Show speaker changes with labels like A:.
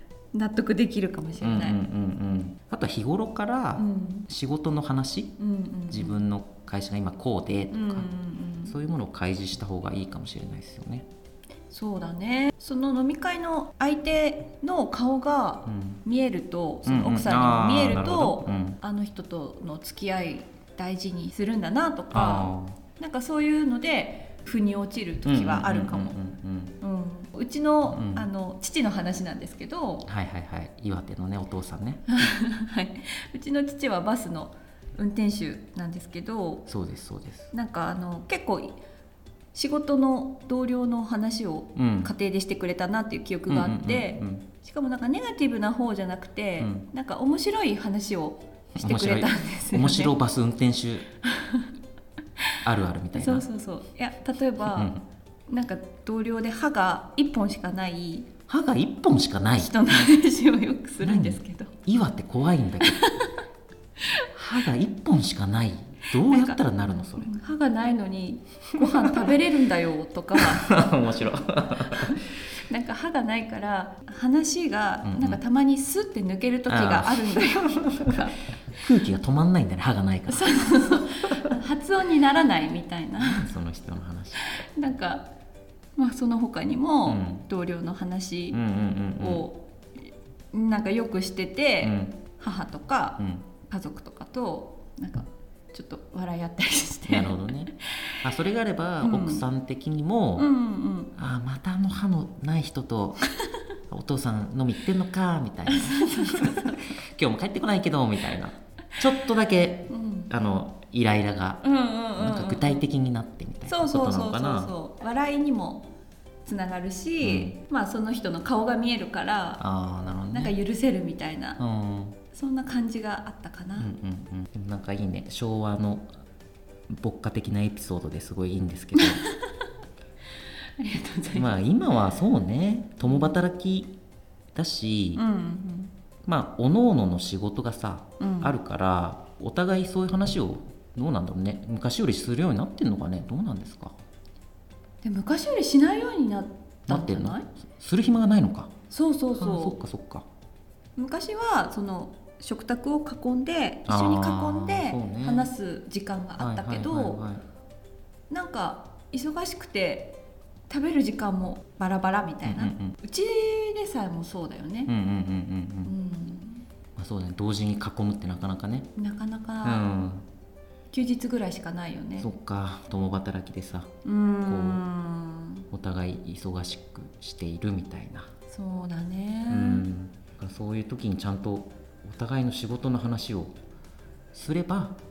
A: 納得できるかもし
B: う
A: れ
B: んうんうん
A: ない。うん
B: うんあとは日頃から
A: うん
B: 仕事の話、
A: うんうん
B: 自分の会社が今こうでと
A: う
B: か、
A: んうんうん
B: そういうものを開示した方がいいかもしれないですよね、
A: そうだねその飲み会の相手の顔が
B: うん
A: 見えるとその奥さんにも見えると、
B: うんうんあーなるほどうん
A: あの人との付き合い大事にするんだなとか
B: あ
A: なんかそういうので腑に落ちる
B: ー
A: 時はあるかも
B: うん。うんうんうんうん
A: うん、うちの,、
B: うん
A: あの父の話なんです けど、
B: はいはいはい岩手のねお父さんね
A: はいうちの父はバスの運転手なんですけど
B: そうですそうです
A: なんかあの結構仕事の同僚の話を
B: うん
A: 家庭でしてくれたなっていう記憶があって、
B: うんうんうん
A: しかもなんかネガティブな方じゃなくて、
B: うん
A: なんか面白い話をしてくれたんですよ、ね、
B: 面白バス運転手あるあるみたいな
A: そうそうそういや例えば、なんか同僚で歯が1本しかない
B: 歯が一本しかない
A: 人の話をよくするんですけど、
B: 岩手怖いんだけど歯が一本しかないどうやったらなるのそれ
A: 歯がないの にご飯食べれるんだよとか
B: 面白い
A: なんか歯がないから話が
B: うんうん
A: なんかたまにスッて抜ける時があるんだよとか
B: 空気が止まんないんだね歯がないから
A: そうそうそう発音にならないみたいな
B: その人の話
A: なんかまあその他に
B: う
A: も
B: ん
A: 同僚の話
B: うんうんうんうん
A: をなんかよくしてて、
B: うん
A: 母とか
B: うん
A: 家族とかとなんかちょっと笑い合ったりして
B: なるほどねあそれがあれば、
A: うん
B: 奥さん的にも、
A: うんうん
B: あまたあの歯のない人とお父さん飲み行ってんのかみたいな今日も帰ってこないけどみたいなちょっとだけ
A: うんうん
B: あのイライラが
A: うんうんうんうん
B: なんか具体的になってみたいな
A: そう
B: こと
A: そう
B: なのか
A: そうそう
B: な
A: そう笑いにもつながるし、まあその人の顔が見えるから
B: ああなるほど
A: なんか
B: ね
A: 許せるみたいな、
B: うんうん
A: そんな感じがあったかな、
B: うんうんでもなんかいいね昭和の牧歌的なエピソードですごいいいんですけど
A: ありがとうございま
B: まあ今はそうね共働きだし、
A: す、うん
B: まあ各々の仕事がさ
A: うんうん、
B: あるからお互いそういう話をどうなんだろうね昔よりするようになってんのかねどうなんですか
A: で昔よりしないようになった
B: なんって
A: じゃ
B: ん
A: な
B: の
A: い
B: する暇がないのか
A: そうそうそう
B: あそっかそっか
A: 昔はその食卓を囲んで一緒に囲んで
B: あーそうね
A: 話す時間があったけ
B: はいはい
A: ど
B: はいはい
A: なんか忙しくて食べる時間もバラバラみたいな、
B: う
A: うん
B: うん
A: ちでさえもそうだよね
B: うん、うんうんうんう
A: うんん
B: まあそうだね同時に囲むってなかなかね
A: なかな
B: う
A: か
B: ん
A: 休日ぐらいしかないよね
B: そっか共働きでさ
A: うーん
B: お互い忙しくしているみたいな
A: そうだ
B: う
A: ね、
B: んだからそういう時にちゃんとお互いの仕事の話をすれば